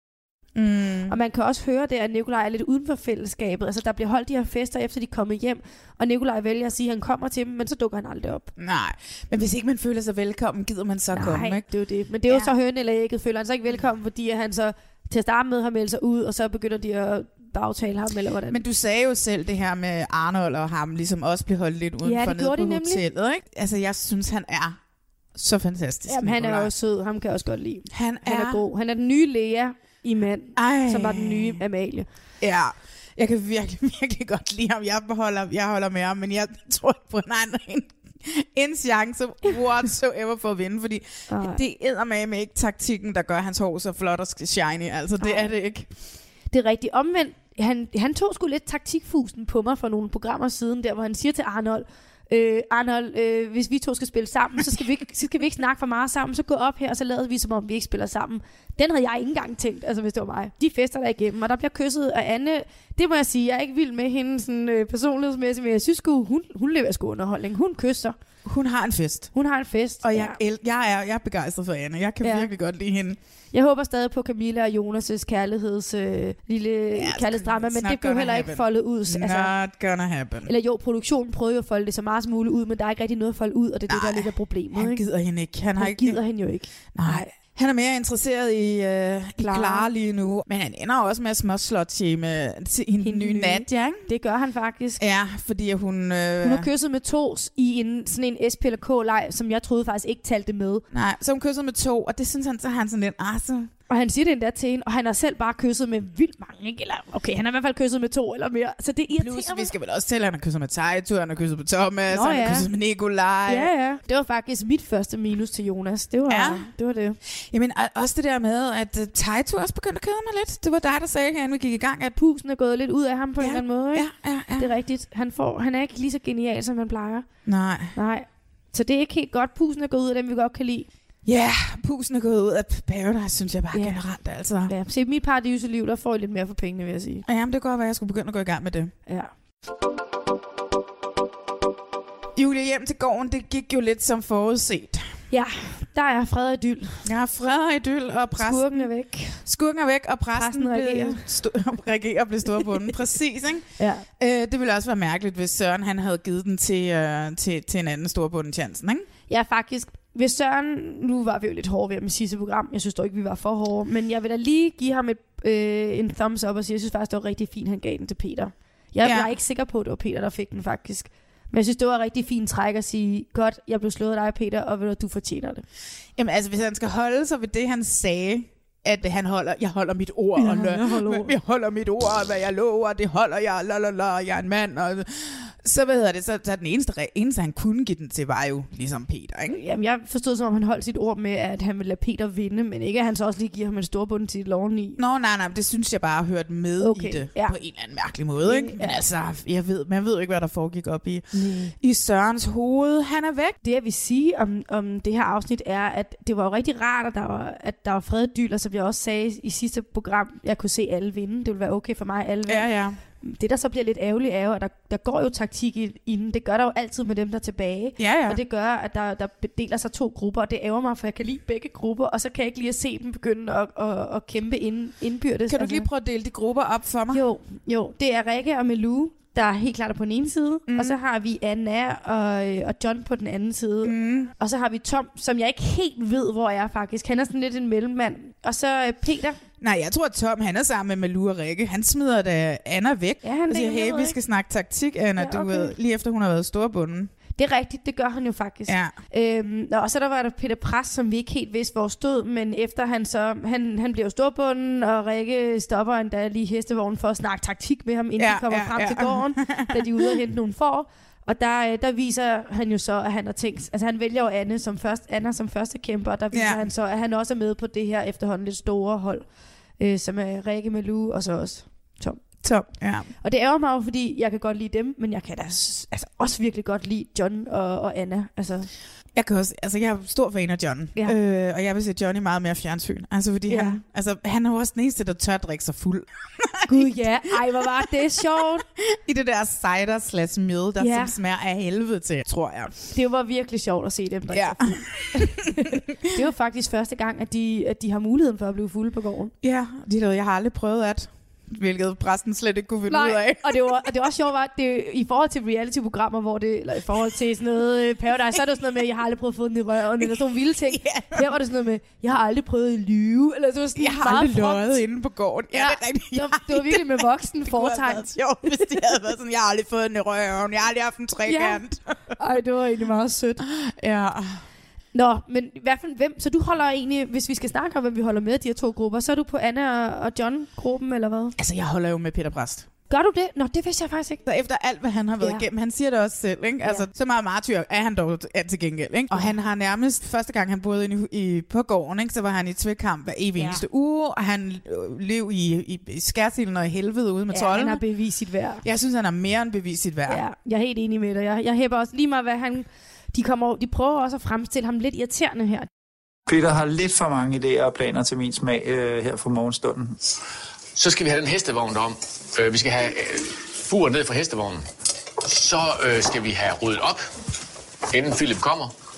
Mm. Og man kan også høre det, at Nikolaj er lidt uden for fællesskabet. Altså, der bliver holdt de her fester, efter de er kommet hjem. Og Nikolaj vælger at sige, at han kommer til dem, men så dukker han aldrig op. Nej, men hvis ikke man føler sig velkommen, gider man så Nej, komme, ikke? det er jo det. Men det er jo så høn eller ægget. Føler han sig ikke velkommen, fordi han så til at starte med har meldt sig ud, og så begynder de at bagtale ham, eller hvordan? Men du sagde jo selv det her med Arnold og ham, ligesom også blev holdt lidt udenfor det nede på de hotellet, ikke? Altså, jeg synes, han er så fantastisk. Jamen, han er jo sød. Ham kan jeg også godt lide. Han Han er er- god. Han er den nye Lea i mand, Ej. som var den nye Amalie. Ja, jeg kan virkelig, virkelig godt lide ham. Jeg, holder, jeg holder med ham, men jeg tror ikke på, at han har en, en chance whatsoever for at vinde, fordi Ej. det er med ikke taktikken, der gør hans hår så flot og shiny. Altså, det Ej. er det ikke. Det er rigtigt. Omvendt, han, han tog sgu lidt taktikfusen på mig for nogle programmer siden, der hvor han siger til Arnold, øh, Arnold, øh, hvis vi to skal spille sammen, så skal, vi ikke, så skal vi ikke snakke for meget sammen, så gå op her, og så lader vi, som om vi ikke spiller sammen. Den havde jeg ikke engang tænkt, altså hvis det var mig. De fester der igennem, og der bliver kysset af Anne. Det må jeg sige, jeg er ikke vild med hende sådan, øh, personlighedsmæssigt, men jeg synes sgu, hun, hun lever sgu underholdning. Hun kysser. Hun har en fest. Hun har en fest. Og jeg, el- jeg, er, jeg er begejstret for Anne. Jeg kan Ja. ja. virkelig godt lide hende. Jeg håber stadig på Camilla og Jonas' kærligheds, øh, lille ja, kærlighedsdrama, men det blev heller ikke happen. foldet ud. Altså, Not gonna happen. Eller jo, produktionen prøvede jo at folde det så meget som muligt ud, men der er ikke rigtig noget at folde ud, og det er det, der er lidt af problemet. Han ikke? gider hende ikke. Han, har Han ikke, gider hende jo ikke. Nej. Han er mere interesseret i, øh, i Clara. Lige nu. Men han ender også med at småslåt med til hende nye nye. Nadja, ikke? Det gør han faktisk. Ja, fordi hun... Øh, Hun har kysset med tos i en, sådan en SP eller K-leg, som jeg troede faktisk ikke talte med. Nej, så hun kysset med to, og det synes han, så har han sådan lidt, ah, så... Og han siger det endda til hende, og han har selv bare kysset med vildt mange, ikke? Eller, okay, han har i hvert fald kysset med to eller mere. Så det irriterer Plus, mig. vi skal vel også tælle, at han har kysset med Taito, han har kysset på Thomas, Nå, han har ja. kysset med Nikolaj. Ja, ja. Det var faktisk mit første minus til Jonas. Det var, Ja. det, var det. Jamen, og- også det der med, at uh, Taito også begyndte at kede mig lidt. Det var dig, der sagde, inden vi gik i gang, at Pusen er gået lidt ud af ham på ja. en eller anden måde, ikke? Ja, ja, ja. Det er rigtigt. Han, får, han er ikke lige så genial, som han plejer. Nej. Nej. Så det er ikke helt godt. Pusen er gået ud af dem, vi godt kan lide. Ja, yeah, pusen er gået ud af Paradise, synes jeg bare Ja. generelt. Altså. Ja, se, mit paradiseliv, der får I lidt mere for pengene, vil jeg sige. Ja, men det kan godt være, at jeg skulle begynde at gå i gang med det. Ja. Julia hjem til gården, det gik jo lidt som forudset. Ja, der er fred og idyll. Jeg har fred og idyll, og præsten... Skurken er væk. Skurken er væk, og præsten, Præsten reagerer. blev reagerer og blev storbunden. Præcis, ikke? Ja. Øh, det ville også være mærkeligt, hvis Søren han havde givet den til, øh, til, til en anden storbunden chancen, ikke? Ja, faktisk. Hvis Søren, nu var vi jo lidt hårde ved i sidste program, jeg synes dog ikke, vi var for hårde, men jeg vil da lige give ham et, øh, en thumbs up og sige, jeg synes faktisk, det var rigtig fint, han gav den til Peter. Jeg, Ja. jeg er ikke sikker på, at det var Peter, der fik den faktisk. Men jeg synes, det var rigtig fint træk at sige, godt, jeg blev slået af dig, Peter, og ved du, du fortjener det. Jamen altså, hvis han skal holde sig ved det, han sagde, at han holder, jeg holder mit ord, Ja, og lø- jeg holder ord. jeg holder mit ord, hvad jeg lover, det holder jeg, la, la, la, jeg er en mand, og så hvad hedder det, så, så den eneste, eneste, han kunne give den til, var jo ligesom Peter, ikke? Jamen, jeg forstod som om, han holdt sit ord med, at han ville lade Peter vinde, men ikke at han så også lige giver ham en storbund til loven i. Nå, nej, nej, det synes jeg bare har hørt med Okay, i det, ja. på en eller anden mærkelig måde, ikke? Men Ja. altså, jeg ved, man ved jo ikke, hvad der foregik op i, i Sørens hoved. Han er væk. Det, jeg vil sige om, om det her afsnit, er, at det var jo rigtig rart, at der var, at der var fred og dyl, og som jeg også sagde i sidste program, jeg kunne se alle vinde. Det ville være okay for mig, alle vinde. Ja, ja. Det, der så bliver lidt ærgerligt, er jo, at der, der går jo taktik inden. Det gør der jo altid med dem, der er tilbage. Ja, ja. Og det gør, at der, der deler sig to grupper, og det ærger mig, for jeg kan lide begge grupper, og så kan jeg ikke lige at se dem begynde at, at, at kæmpe ind, indbyrdes. Kan du lige prøve at dele de grupper op for mig? Jo, jo. Det er Rikke og Melou, der helt klart er på den ene side, mm. og så har vi Anna og, øh, og John på den anden side. Mm. Og så har vi Tom, som jeg ikke helt ved, hvor er faktisk. Han er sådan lidt en mellemmand. Og så øh, Peter. Nej, jeg tror, at Tom han er sammen med Malou og Rikke. Han smider da Anna væk. Ja, han og siger, jeg hey, vi skal snakke taktik, Anna, Ja, okay. du ved, lige efter hun har været storbunden. Det er rigtigt, det gør han jo faktisk. Ja. Øhm, og så der var der Peter Pres, som vi ikke helt vidste, hvor stod, men efter han så, han, han bliver jo storbunden, og Rikke stopper endda lige hestevognen for at snakke taktik med ham, inden Ja, de kommer ja, frem ja. til gården, da de er ude og hente nogle får. Og der, øh, der viser han jo så, at han har tænkt... Altså han vælger jo Anne som først, Anna som første kæmper, og der viser Ja. han så, at han også er med på det her efterhånden lidt store hold, øh, som er Rikke Malou og så også Tom. Ja. Og det ærger mig jo, fordi jeg kan godt lide dem, men jeg kan da altså, også virkelig godt lide John og, og Anna. Altså, Jeg kan også, altså jeg er stor fan af John, Ja. øh, og jeg vil se Johnny meget mere fjernsyn. Altså fordi Ja. han, altså, han er jo også den eneste, der tør drikke sig fuld. Gud ja, ej hvor var det sjovt. I det der cider slash mjøde, der Ja. smager af helvede til, tror jeg. Det var virkelig sjovt at se dem drikke Ja. det jo faktisk første gang, at de, at de har muligheden for at blive fulde på gården. Ja, det er noget, jeg har aldrig prøvet at, hvilket præsten slet ikke kunne finde ud af. og det var, og det var også sjovt, var, at det, i forhold til reality-programmer, hvor det, eller i forhold til sådan noget øh, Paradise, så er det sådan noget med, jeg har aldrig prøvet at få den i røven, eller sådan nogle vilde ting. Ja. Her var det sådan noget med, jeg har aldrig prøvet at lyve, eller det var sådan Jeg har aldrig løjet inde på gården. Ja, Ja, det er rigtigt. det var, det var virkelig med voksen Det foretegn. været sjovt, hvis de havde været sådan, jeg har aldrig fået den i røven, jeg har aldrig haft en trekant. Ej, det var egentlig meget sødt. Ja. Nå, men i hvert fald hvem? Så du holder egentlig, hvis vi skal snakke om, hvem vi holder med de her to grupper, så er du på Anna og- John-gruppen, eller hvad? Altså, jeg holder jo med Peter Præst. Gør du det? Nå, det vidste jeg faktisk ikke. Så efter alt, hvad han har været Ja. ja. igennem, han siger det også selv, ikke? Altså, så meget martyr er han dog er til gengæld, ikke? Og han har nærmest, første gang han boede inde i, i, på gården, ikke? Så var han i tvækamp hver evig Ja. eneste uge, og han øh, lev i, i, i skærsilden og i helvede ude med Ja, trolden. han har bevist sit værd. Jeg synes, han har mere end bevist sit værd. Ja, jeg er helt enig med dig. Jeg, jeg hæber også lige meget, hvad han... De, kommer, de prøver også at fremstille ham lidt irriterende her. Peter har lidt for mange idéer og planer til min smag øh, her fra morgenstunden. Så skal vi have den hestevogn om. Øh, vi skal have øh, buret ned fra hestevognen. Så øh, skal vi have ryddet op, inden Philip kommer.